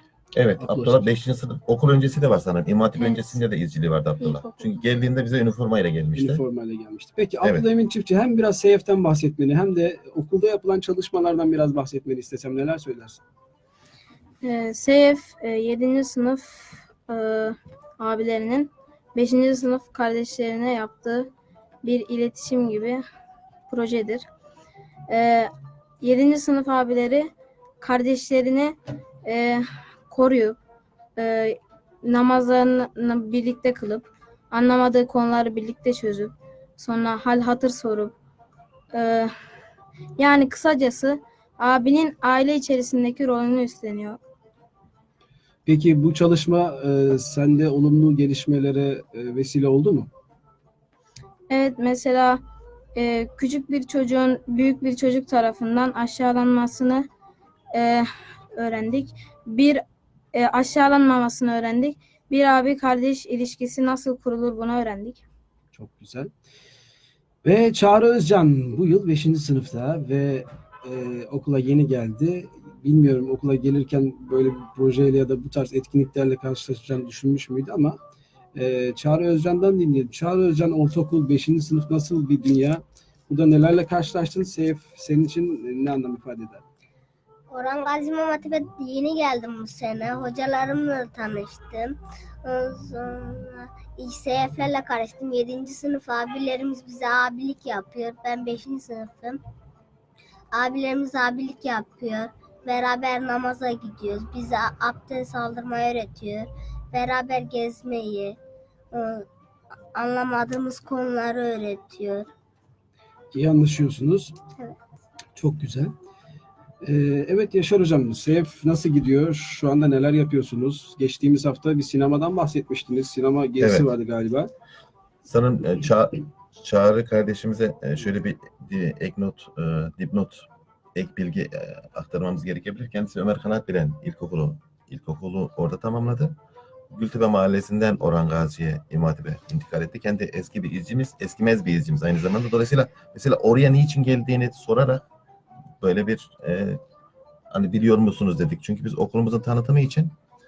Evet. Abdullah Abdullah Çiftçi. 5. sınıf okul öncesi de var sanırım. İmam Hatip Evet. öncesinde de izciliği vardı Abdullah. İlkokul. Çünkü geldiğinde bize üniformayla gelmişti. Üniformayla gelmişti. Peki Evet. Abdullah Emin Çiftçi hem biraz Seyf'ten bahsetmeni hem de okulda yapılan çalışmalardan biraz bahsetmeni istesem neler söylersin? Ee, e, 7. sınıf e, abilerinin 5. sınıf kardeşlerine yaptığı bir iletişim gibi projedir. Ee, 7. sınıf abileri kardeşlerini e, koruyup e, namazlarını birlikte kılıp anlamadığı konuları birlikte çözüp sonra hal hatır sorup e, yani kısacası abinin aile içerisindeki rolünü üstleniyor. Peki bu çalışma e, sende olumlu gelişmelere e, vesile oldu mu? Evet mesela e, küçük bir çocuğun büyük bir çocuk tarafından aşağılanmasını e, öğrendik. Bir e, aşağılanmamasını öğrendik. bir abi kardeş ilişkisi nasıl kurulur bunu öğrendik. Çok güzel. Ve Çağrı Özcan bu yıl 5. sınıfta ve e, okula yeni geldi. Bilmiyorum okula gelirken böyle bir projeyle ya da bu tarz etkinliklerle karşılaşacağını düşünmüş müydü ama e, Çağrı Özcan'dan dinleyelim. Çağrı Özcan ortaokul 5. sınıf nasıl bir dünya? Burada nelerle karşılaştın? Seyf senin için ne anlam ifade eder? Orhan Gazi İmam yeni geldim bu sene. Hocalarımla tanıştım. Sonra İSF'lerle karıştım. 7. sınıf abilerimiz bize abilik yapıyor. Ben 5. sınıfım. Abilerimiz abilik yapıyor. Beraber namaza gidiyoruz. Bize abdest aldırmayı öğretiyor. Beraber gezmeyi, anlamadığımız konuları öğretiyor. İyi anlaşıyorsunuz. Evet. Çok güzel. Ee, evet Yaşar Hocam, Seyf nasıl gidiyor? Şu anda neler yapıyorsunuz? Geçtiğimiz hafta bir sinemadan bahsetmiştiniz. Sinema gezisi Evet. vardı galiba. Sanırım e, Ça- Çağrı kardeşimize e, şöyle bir di- ek not, e, dipnot, ek bilgi e, aktarmamız gerekebilir. Kendisi Ömer Kanat Bilen ilkokulu, ilkokulu orada tamamladı. Gültepe Mahallesi'nden Orhan Gazi'ye, İmam Hatip'e intikal etti. Kendi eski bir izcimiz, eskimez bir izcimiz aynı zamanda. Dolayısıyla mesela oraya niçin geldiğini sorarak böyle bir e, hani biliyor musunuz dedik. Çünkü biz okulumuzun tanıtımı için